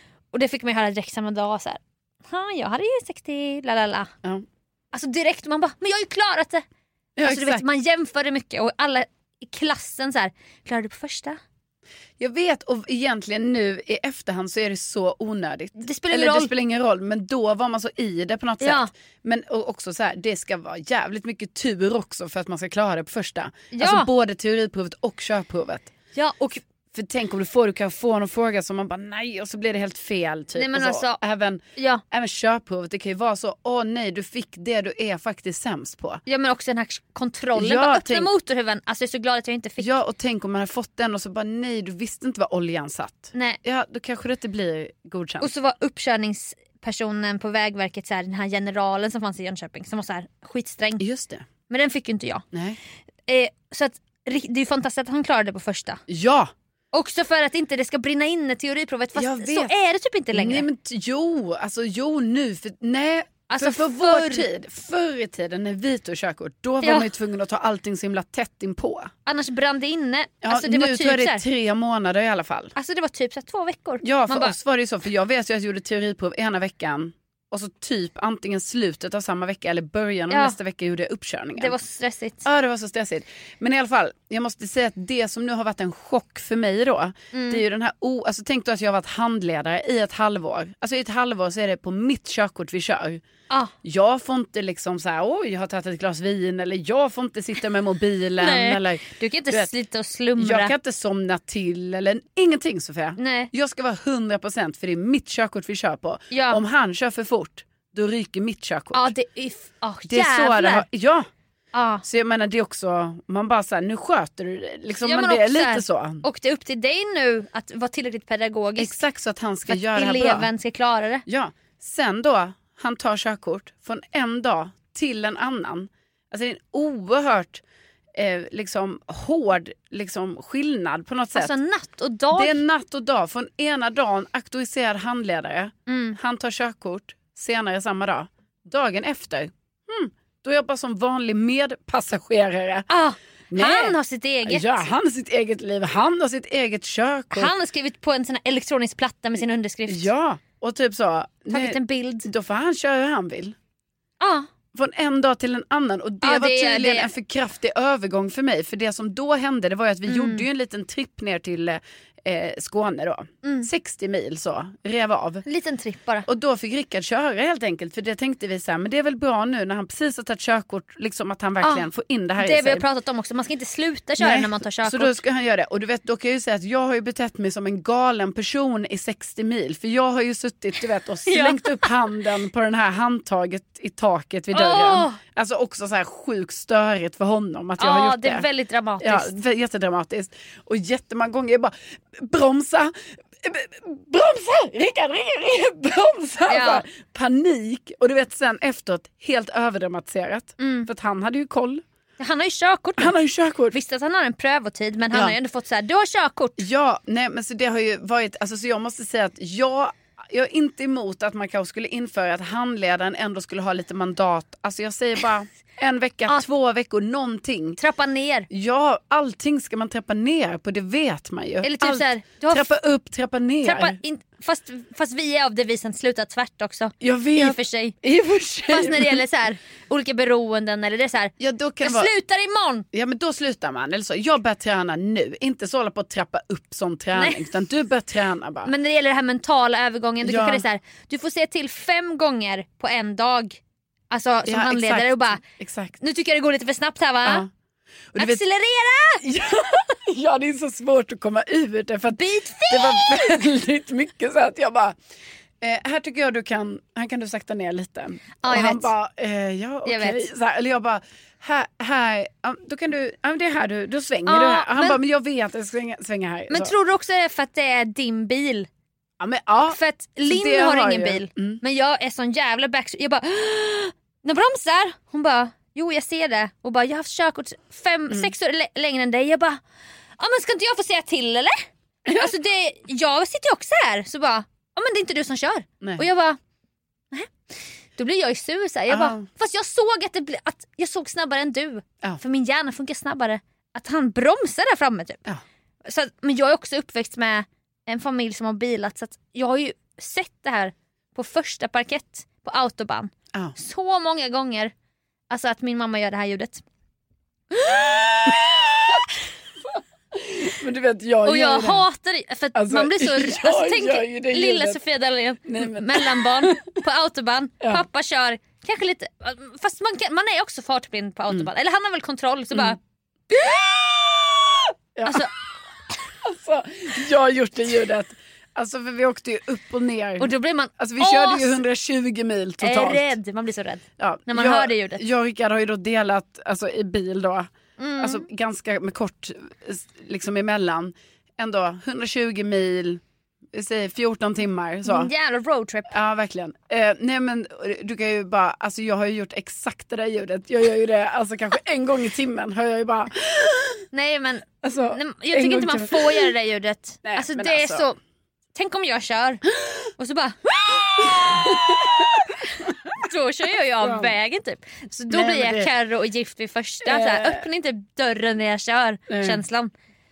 Och det fick man ju höra direkt samma dag. Så här, "Ja, jag hade ju 60, la la la. ja. Alltså direkt, man bara, men jag har ju klarat det! ja alltså, du exakt. vet, man jämförde mycket och alla i klassen så här, klarade du på första? Jag vet och egentligen nu i efterhand så är det så onödigt. Det spelar Eller ingen roll. det spelar ingen roll men då var man så i det på något Ja. sätt. Men och också så här, det ska vara jävligt mycket tur också för att man ska klara det på första. Ja. Alltså både teoriprovet och körprovet. Ja, och För tänk om du får, du kan få någon fråga som man bara nej och så blir det helt fel typ. Nej, men Och så alltså- även, ja. även körprovet, det kan ju vara så, åh nej du fick det du är faktiskt sämst på. Ja men också den här kontrollen, Ja, bara öppna tänk- motorhuven. Alltså jag är så glad att jag inte fick. Ja och tänk om man har fått den och så bara nej du visste inte vad oljan satt. Nej. Ja då kanske det inte blir godkänt. Mm. Och så var uppkörningspersonen på Vägverket så här, den här generalen som fanns i Jönköping som var så här skitsträng. Just det. Men den fick ju inte jag. Nej. Eh, så att, ri- det är ju fantastiskt att han klarade det på första. Ja! Också för att inte det ska brinna inne teoriprovet fast Jag så vet. är det typ inte längre. Nej, men t- jo, alltså jo nu. För, nej, Alltså, för, för förr- vår tid, förr i tiden när vi tog körkort, då var Ja. man ju tvungen att ta allting så himla tätt inpå. Annars brann det inne. Ja, alltså, det nu var typ tror jag det så är här, tre månader i alla fall. alltså det var typ så här, två veckor. Ja, för Man bara, oss var det ju så, för jag vet ju att jag gjorde teoriprov ena veckan och så typ antingen slutet av samma vecka eller början av Ja. nästa vecka gjorde jag uppkörningen. det var så stressigt. Ja, det var så stressigt. Men i alla fall, jag måste säga att det som nu har varit en chock för mig då, Mm. det är ju den här, o, alltså tänk då att jag har varit handledare i ett halvår. Alltså i ett halvår så är det på mitt körkort vi kör. Ah, Jag får inte liksom så här, oj jag har tagit ett glas vin eller jag får inte sitta med mobilen. nej. eller, du kan inte du vet, sitta och slumra. jag kan inte somna till eller ingenting Sofia. Nej. Jag ska vara 100% för det är mitt körkort vi kör på. Ja. Om han kör för fort, då ryker mitt körkort. Ja, det är... f- ah, det är så det har, ja. Ja. Så jag menar det är också, man bara såhär nu sköter du det. liksom, Ja, men men det är också så här, lite så. Och det är upp till dig nu att vara tillräckligt pedagogisk Exakt så att han ska för att göra det här bra. eleven ska klara det. Ja, sen då han tar körkort från en dag till en annan. Alltså det är en oerhört eh, liksom, hård liksom, skillnad på något sätt. Alltså natt och dag. Det är natt och dag. Från ena dagen auktoriserad handledare, Mm. han tar körkort senare samma dag. Dagen efter, hmm, då jobbar som vanlig medpassagerare. ah, Nej. han har sitt eget. Ja, han har sitt eget liv, han har sitt eget körkort. Han har skrivit på en sån här elektronisk platta med sin underskrift. Ja, och typ så. Tagit en Nej, bild. då får han köra hur han vill. Ah, Från en dag till en annan och det Ja, var det är- tydligen det är- en för kraftig övergång för mig. För det som då hände det var ju att vi Mm. gjorde ju en liten tripp ner till eh, eh, Skåne då. Mm. 60 mil så, rev av. en liten tripp bara. Och då fick Rickard köra helt enkelt för det tänkte vi så här, men det är väl bra nu när han precis har tagit körkort, liksom att han verkligen Ah, får in det här i Det vi sig. har pratat om också, man ska inte sluta köra Nej, när man tar körkort. Så då ska han göra det. Och du vet, då kan jag ju säga att jag har ju betett mig som en galen person i 60 mil. För jag har ju suttit du vet, och slängt upp handen på den här handtaget i taket vid dörren. Åh! Alltså också så här sjukt störigt för honom att jag har Ja, gjort det det. är väldigt dramatiskt. Ja, vä- jättedramatiskt. Och jättemånga gånger jag bara bromsa, b- bromsa, Rickard, Rickard, Rickard, bromsa. Ja. Alltså, panik. Och du vet sen efteråt helt överdramatiserat. Mm. För att han hade ju koll. Han har ju körkort nu. Han har ju körkort. Visst att han har en prövotid men han Ja. har ju ändå fått så här, du har körkort. Ja, nej men så det har ju varit, alltså så jag måste säga att jag, jag är inte emot att man kanske skulle införa att handledaren ändå skulle ha lite mandat. Alltså jag säger bara en vecka, Ja. två veckor, någonting. Trappa ner. Ja, allting ska man trappa ner på, det vet man ju. Eller typ så här, du har trappa f- upp, trappa ner. Trappa in, fast, fast vi är av devisen sluta tvärt också. jag vet. I och för sig. I och för sig. Fast när det gäller så här, olika beroenden eller det är så här, Ja, då kan jag det vara... slutar imorgon. Ja men då slutar man. Eller så, jag börjar träna nu. Inte så hålla på att trappa upp som träning. Nej. Utan du börjar träna bara. Men när det gäller den här mentala övergången, du Ja. kanske det är så här, du får säga till fem gånger på en dag. Alltså som handledare exakt, och bara, Exakt. nu tycker jag det går lite för snabbt här va? Ja. Och du vet- Accelerera! Ja, ja, det är så svårt att komma ur det. För att Bit fel! det var väldigt mycket så att jag bara, eh, här tycker jag du kan, här kan du sakta ner lite. Ja, och jag han vet. bara, eh, ja okej. Jag vet. Så här, Eller jag bara, här, här ja, då kan du, ja, men det är här du, då svänger Ja, du här. Och Han men- bara, men jag vet att jag ska svänga, svänga här. Men så. tror du också det är för att det är din bil? ja, men, ja. För att det Linn har, har ingen jag. bil. Mm. Men jag är sån jävla backstreet. Jag bara De bromsar! Hon bara Jo jag ser det. Och bara jag har haft körkort fem, Mm. sex år lä- längre än dig. Jag bara Ja men ska inte jag få säga till eller? alltså det, jag sitter ju också här så bara Ja men det är inte du som kör. Nej. Och jag bara "Nähä." då blir jag ju sur så här. Jag Ah. bara, fast jag såg att, det ble, att jag såg snabbare än du. Ja. För min hjärna funkar snabbare. Att han bromsar där framme typ. Ja. Så att, men jag är också uppväxt med en familj som har bilat så att jag har ju sett det här på första parkett på autobahn Ja. så många gånger. Alltså att min mamma gör det här ljudet. Men du vet, jag Och gör jag ju det. hatar det för att Alltså, man blir så... jag Alltså, gör tänk ju det lilla ljudet. Sofia Dalén, Nej, men- mellanbarn på autobahn, Ja. pappa kör, kanske lite... Fast man, kan, man är också fartblind på autobahn, Mm. eller han har väl kontroll så bara... Ja. Alltså, Alltså, jag har gjort det ljudet. Alltså för vi åkte ju upp och ner. och då blir man Alltså vi körde ju as- 120 mil är totalt. rädd, man blir så rädd. Ja, När man jag, hör det ljudet. Mm. Jag och Rickard har ju då delat alltså, i bil då, alltså ganska med kort s- liksom emellan, ändå 120 mil, vi säger 14 timmar så. En jävla roadtrip. Ja verkligen. Eh, nej men du kan ju bara, alltså jag har ju gjort exakt det där ljudet, jag gör ju det alltså kanske en gång i timmen hör jag ju bara. Nej men Alltså, Nej, men en jag tycker gång inte i man timmen. får göra det där ljudet. Nej, alltså men det alltså. är så... Tänk om jag kör och så bara... Då kör jag ju av vägen typ. Så då Nej, blir men jag det- Eh. Carro och Gift vid första. Så här, öppna inte dörren när jag kör Nej. känslan.